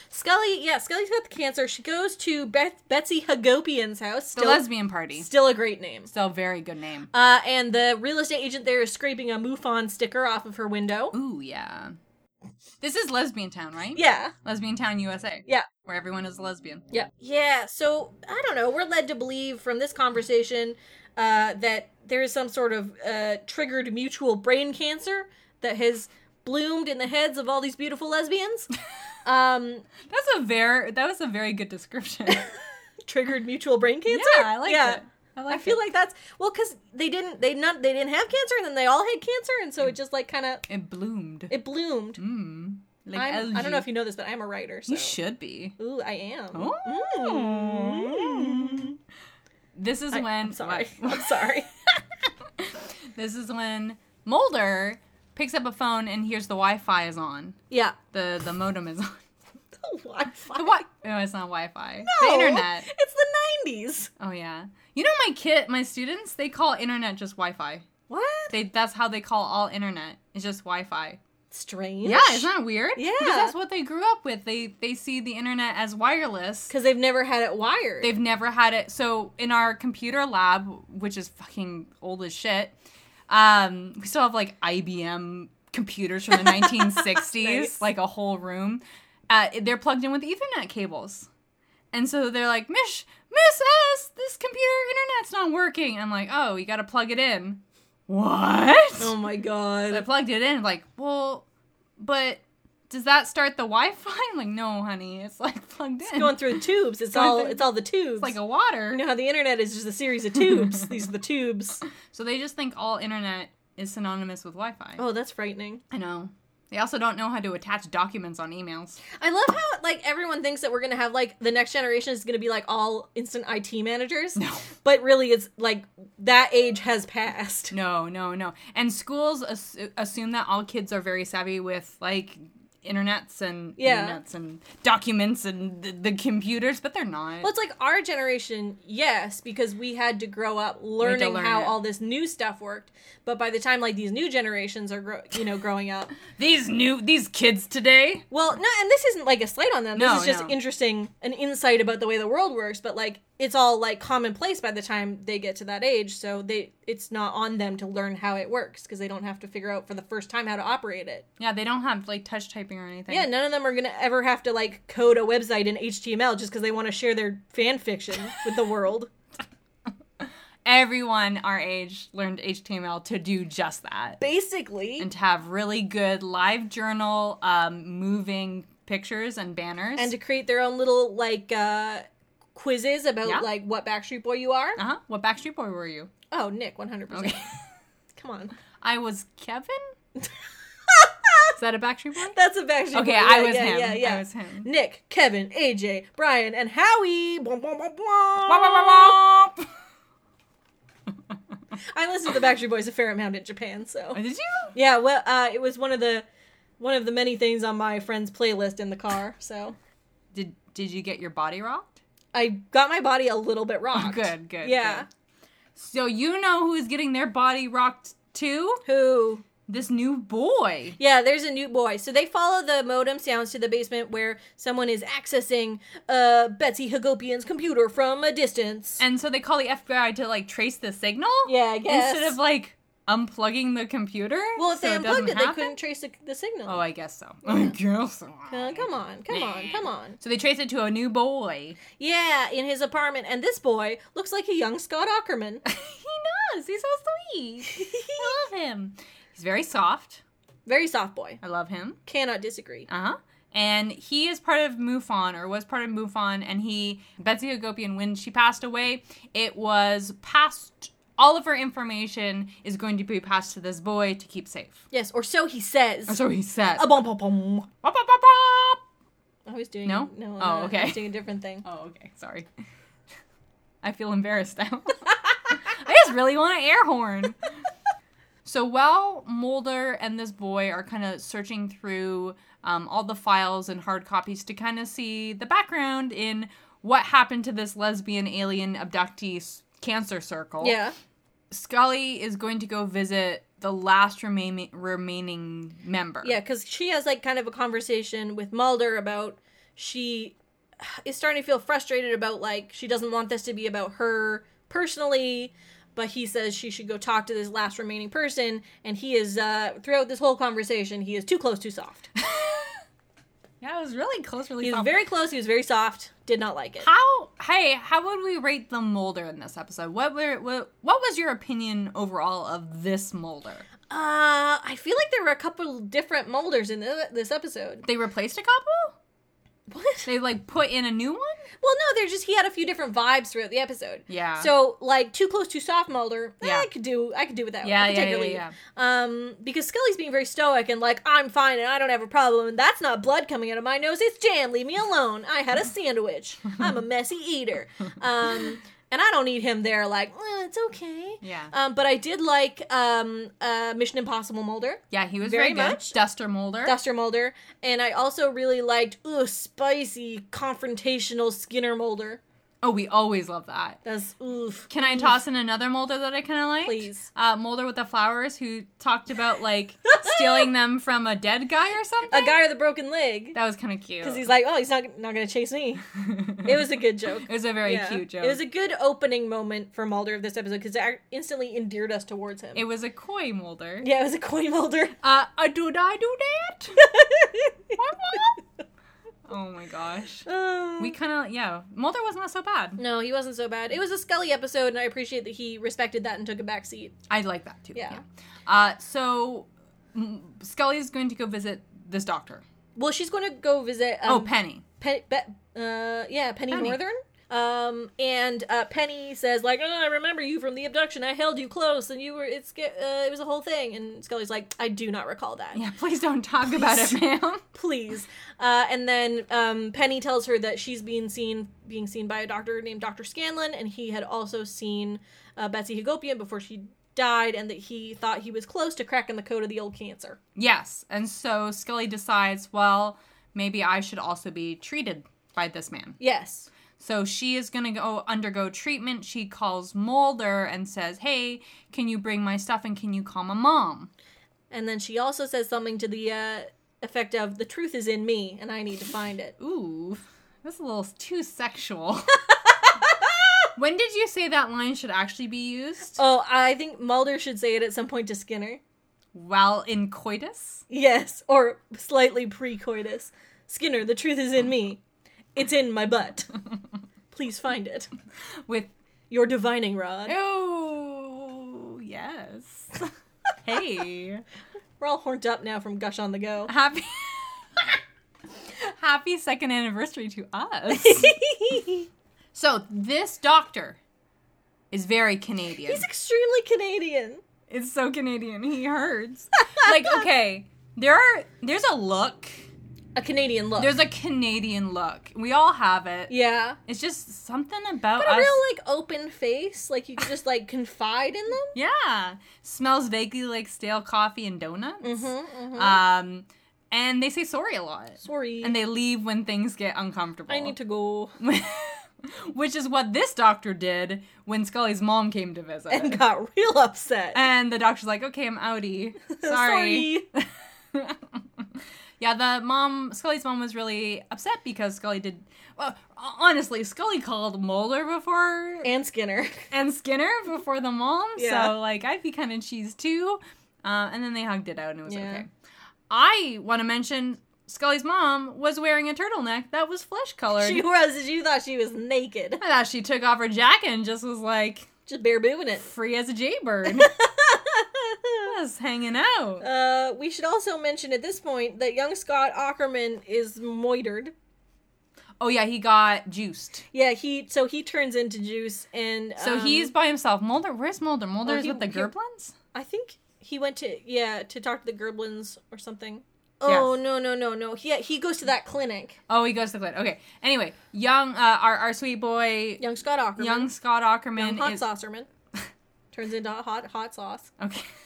Scully, yeah, Scully's got the cancer. She goes to Beth, Betsy Hagopian's house. the Still, lesbian party. still a great name. Still a very good name. Uh, and the real estate agent there is scraping a MUFON sticker off of her window. Ooh yeah. This is Lesbian Town, right? um, Yeah, Lesbian Town, USA. yeah, Where everyone is a lesbian. yeah. Yeah, so I don't know. We're led to believe from this conversation uh, that there is some sort of uh, triggered mutual brain cancer that has bloomed in the heads of all these beautiful lesbians. um, That's a very that was a very good description. triggered mutual brain cancer? yeah. I like I feel like that's well because they didn't they not they didn't have cancer and then they all had cancer and so it just like kind of it bloomed. it bloomed. Mm. Like I'm, I don't algae. Oh, know if you know this, but I'm a writer. So. you should be. Ooh, I am. Mm. This is when I'm sorry. what? I'm sorry. This is when Mulder picks up a phone and hears the Wi-Fi is on. yeah. The the modem is on. The Wi-Fi. The wi- no, it's not Wi-Fi. No, The internet. It's the 90s. Oh yeah. You know my kid, my students, they call internet just Wi-Fi. What? They that's how they call all internet. It's just Wi-Fi. Strange. Yeah, isn't that weird? Yeah. Because that's what they grew up with. They they see the internet as wireless. Because they've never had it wired. They've never had it. So in our computer lab, which is fucking old as shit, um, we still have like IBM computers from the 1960s, Nice. like a whole room. Uh, they're plugged in with Ethernet cables, and so they're like, "Mish, Miss S, this computer internet's not working." I'm like, "Oh, you got to plug it in." What? oh my I god. plugged it in. Like, well, but does that start the Wi-Fi? I'm like, no, honey, it's like plugged in. Going through the tubes. It's Going all through- it's all the tubes. it's like a water. you know how the internet is just a series of tubes. These are the tubes. So they just think all internet is synonymous with Wi-Fi. Oh, that's frightening. I know. They also don't know how to attach documents on emails. I love how like everyone thinks that we're gonna have like the next generation is gonna be like all instant IT managers. No. But really, it's like that age has passed. No, no, no. And schools assu- assume that all kids are very savvy with like internets and Yeah. internets and documents and the, the computers, but they're not. Well, it's like our generation, yes, because we had to grow up had to learning learn how it. all this new stuff worked. But by the time like these new generations are, gro- you know, growing up, these new these kids today. well, no, and this isn't like a slight on them. No, this is just no. interesting, an insight about the way the world works. But like, it's all like commonplace by the time they get to that age, so they it's not on them to learn how it works because they don't have to figure out for the first time how to operate it. Yeah, they don't have like touch typing or anything. Yeah, none of them are gonna ever have to like code a website in HTML just because they want to share their fan fiction with the world. Everyone our age learned HTML to do just that. Basically, and to have really good live journal um, moving pictures and banners and to create their own little like uh quizzes about Yeah. like what Backstreet Boy you are. Uh huh. What Backstreet Boy were you? Oh, Nick, one hundred percent. Okay. Come on, I was Kevin. Is that a Backstreet Boy? that's a Backstreet Boy. Okay, I Yeah, was yeah, him. Yeah, yeah. I was him. Nick, Kevin, AJ, Brian, and Howie. Bwomp, bwomp, bwomp, bwomp. Womp, womp, womp. I listened to the Backstreet Boys a fair amount in Japan, so Did you? yeah. Well, uh, it was one of the one of the many things on my friend's playlist in the car. So Did Did you get your body rocked? I got my body a little bit rocked. Oh, Good, good. Yeah. good. So you know who's getting their body rocked too? Who? This new boy. Yeah, there's a new boy. So they follow the modem sounds to the basement where someone is accessing uh, Betsy Hagopian's computer from a distance. And so they call the FBI to like trace the signal. yeah, I guess. Instead of like unplugging the computer. well, if so they doesn't unplugged it, they happen? couldn't trace the, the signal. Oh, I guess so. I guess so. Uh, come on, come on, come on. So they trace it to a new boy. Yeah, in his apartment, and this boy looks like a young Scott Ackerman. he does. He's so sweet. I love him. He's very soft. Very soft boy. I love him. Cannot disagree. Uh huh. And he is part of MUFON, or was part of MUFON, and he, Betsy Hagopian, when she passed away, it was passed, all of her information is going to be passed to this boy to keep safe. Yes, or so he says. So he says. A bum bum bum. Bop, bop, bop, bop. I was doing No? no. Oh, uh, I okay. was doing a different thing. Oh, okay. Sorry. I feel embarrassed now. I just really want an air horn. So while Mulder and this boy are kind of searching through um, all the files and hard copies to kind of see the background in what happened to this lesbian alien abductee s- cancer circle, Yeah. Scully is going to go visit the last remaining remaining member. Yeah, because she has like kind of a conversation with Mulder about she is starting to feel frustrated about like she doesn't want this to be about her personally, but he says she should go talk to this last remaining person, and he is uh throughout this whole conversation he is too close, too soft. yeah, it was really close. Really, He was soft. very close, he was very soft, did not like it. How hey, how would we rate the Molder in this episode? What were what, what was your opinion overall of this Molder? Uh, I feel like there were a couple different Mulders in the, this episode. They replaced a couple? What? They like put in a new one? Well, no, they're just he had a few different vibes throughout the episode. Yeah. So like too close, too soft, Mulder. eh, Yeah. I could do. I could do with that. Yeah, one, yeah, yeah, particularly. yeah. Um, because Scully's being very stoic and like I'm fine and I don't have a problem and that's not blood coming out of my nose. It's jam. Leave me alone. I had a sandwich. I'm a messy eater. Um. And I don't need him there, like, "Eh, it's okay. Yeah. Um, but I did like um, uh, Mission Impossible Mulder. Yeah, he was Very very, good. much. Duster Molder. Duster Mulder, and I also really liked ooh spicy confrontational Skinner Mulder. oh, we always love that. That's oof. Can I toss in another Molder that I kind of like? Please. Uh, Molder with the flowers who talked about like stealing them from a dead guy or something. A guy with a broken leg that was kind of cute. because he's like, oh, he's not not gonna chase me. It was a good joke. it was a very Yeah. cute joke. It was a good opening moment for Mulder of this episode because it ac- instantly endeared us towards him. it was a coy Molder. yeah, it was a coin Mulder. Uh, uh, did I do that? Uh, oh my gosh. Um, We kind of, yeah. Mulder was not so bad. no, he wasn't so bad. It was a Scully episode, and I appreciate that he respected that and took a back seat. I like that too. Yeah. Uh, so mm, Scully is going to go visit this doctor. Well, she's going to go visit. Um, oh, Penny. Pe- Be- uh, yeah, Penny, Penny. Northern. Um, and uh, Penny says like, "Oh, I remember you from the abduction. I held you close, and you were it's ge- uh, it was a whole thing." And Scully's like, "I do not recall that. Yeah, please don't talk about it, ma'am. Please." Uh, and then um, Penny tells her that she's being seen being seen by a doctor named Doctor Scanlon, and he had also seen uh, Betsy Hagopian before she died, and that he thought he was close to cracking the code of the old cancer. Yes. And so Scully decides, well, maybe I should also be treated by this man. Yes. So she is going to go undergo treatment. She calls Mulder and says, hey, can you bring my stuff and can you call my mom? And then she also says something to the uh, effect of, "The truth is in me, and I need to find it." Ooh, that's a little too sexual. when did you say that line should actually be used? Oh, I think Mulder should say it at some point to Skinner. While in coitus? Yes, or slightly pre-coitus. Skinner, the truth is in me. It's in my butt. Please find it. With, Your divining rod. oh, yes. hey. We're all horned up now from Gush on the Go. Happy. Happy second anniversary to us. So this doctor is very Canadian. He's extremely Canadian. it's so Canadian. He hurts. like okay, there are there's a look. A Canadian look. There's a Canadian look. We all have it. yeah. It's just something about But us. a real like open face, like you could just like confide in them. yeah, smells vaguely like stale coffee and donuts. Mm-hmm, Um, and they say sorry a lot, Sorry. and they leave when things get uncomfortable. I need to go. Which is what this doctor did when Scully's mom came to visit. And got real upset. And the doctor's like, okay, I'm outie. Sorry. Sorry. yeah, the mom, Scully's mom was really upset because Scully did. Well, honestly, Scully called Mulder before And Skinner. and Skinner before the mom. Yeah. So, like, I'd be kind of cheesed too. Uh, and then they hugged it out and it was Yeah. okay. I want to mention Scully's mom was wearing a turtleneck that was flesh colored. She was. She thought she was naked. I thought she took off her jacket and just was like Just bare boobing it. free as a jaybird. was hanging out. Uh, we should also mention at this point that young Scott Ackerman is moitered. Oh yeah, he got juiced. Yeah, he so he turns into juice, and So um, he's by himself. Mulder, where's Mulder? Mulder's he- with the he- Gerblins. I think he went to yeah to talk to the Gerblins or something. Oh Yes. no no no no! He he goes to that clinic. Oh, he goes to the clinic. Okay. Anyway, young uh, our our sweet boy, Young Scott Ackerman, young Scott Ackerman young hot is saucerman, turns into a hot hot sauce. okay.